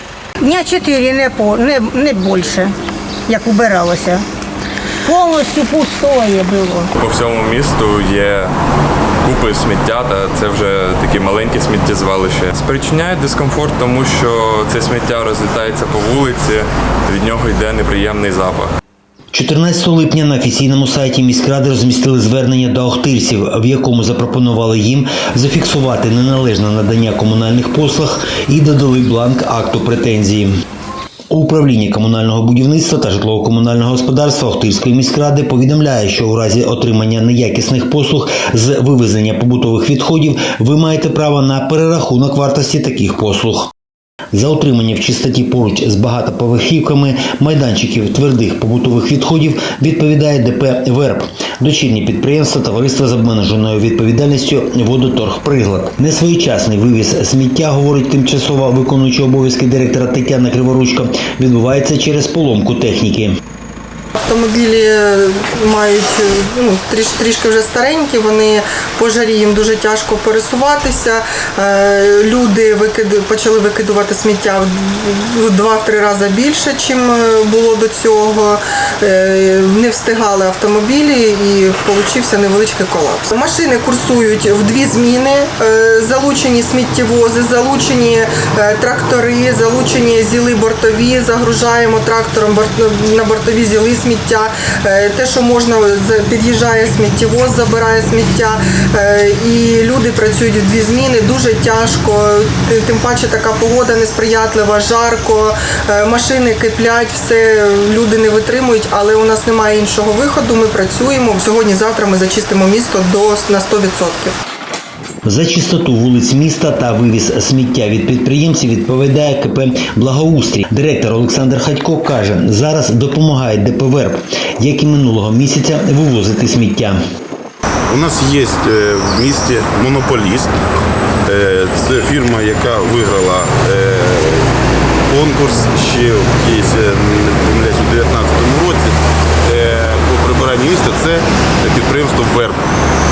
Дня чотири, не, по, не, не більше, як убиралося. Повністю пустое було. По всьому місту є купи сміття, та це вже такі маленькі сміттєзвалища. Спричиняє дискомфорт, тому що це сміття розлітається по вулиці, від нього йде неприємний запах. 14 липня на офіційному сайті міськради розмістили звернення до охтирців, в якому запропонували їм зафіксувати неналежне надання комунальних послуг і додали бланк акту претензії. Управління комунального будівництва та житлово-комунального господарства Охтирської міськради повідомляє, що у разі отримання неякісних послуг з вивезення побутових відходів ви маєте право на перерахунок вартості таких послуг. За отримання в чистоті поруч з багатоповерхівками майданчиків твердих побутових відходів відповідає ДП «Верб», дочірні підприємства товариства з обмеженою відповідальністю «Водоторг Приглад». Несвоєчасний вивіз сміття, говорить тимчасово виконуючий обов'язки директора Тетяна Криворучка, відбувається через поломку техніки. Автомобілі мають ну, тріш, трішки вже старенькі, вони по жарі їм дуже тяжко пересуватися. Е, Люди викиду, почали викидувати сміття в- два-три рази більше, ніж було до цього. Е, Не встигали автомобілі і получився невеличкий колапс. Машини курсують в дві зміни, е, залучені сміттєвози, залучені е, трактори, залучені зіли бортові, загружаємо трактором на бортові зіли сміття. Е, Те, що можна, під'їжджає сміттєвоз, забирає сміття. Е, І люди працюють в дві зміни, дуже тяжко. Тим паче така погода несприятлива, жарко, е, машини киплять, все люди не витримують, але у нас немає іншого виходу. Ми працюємо. Сьогодні-завтра ми зачистимо місто на 100%. За чистоту вулиць міста та вивіз сміття від підприємців відповідає КП Благоустрій. Директор Олександр Хатько каже, зараз допомагає ДП «Верб», як і минулого місяця, вивозити сміття. У нас є е, в місті монополіст. Е, Це фірма, яка виграла е, конкурс ще е, у 2019 році по прибиранню міста. Це підприємство ВЕРБ.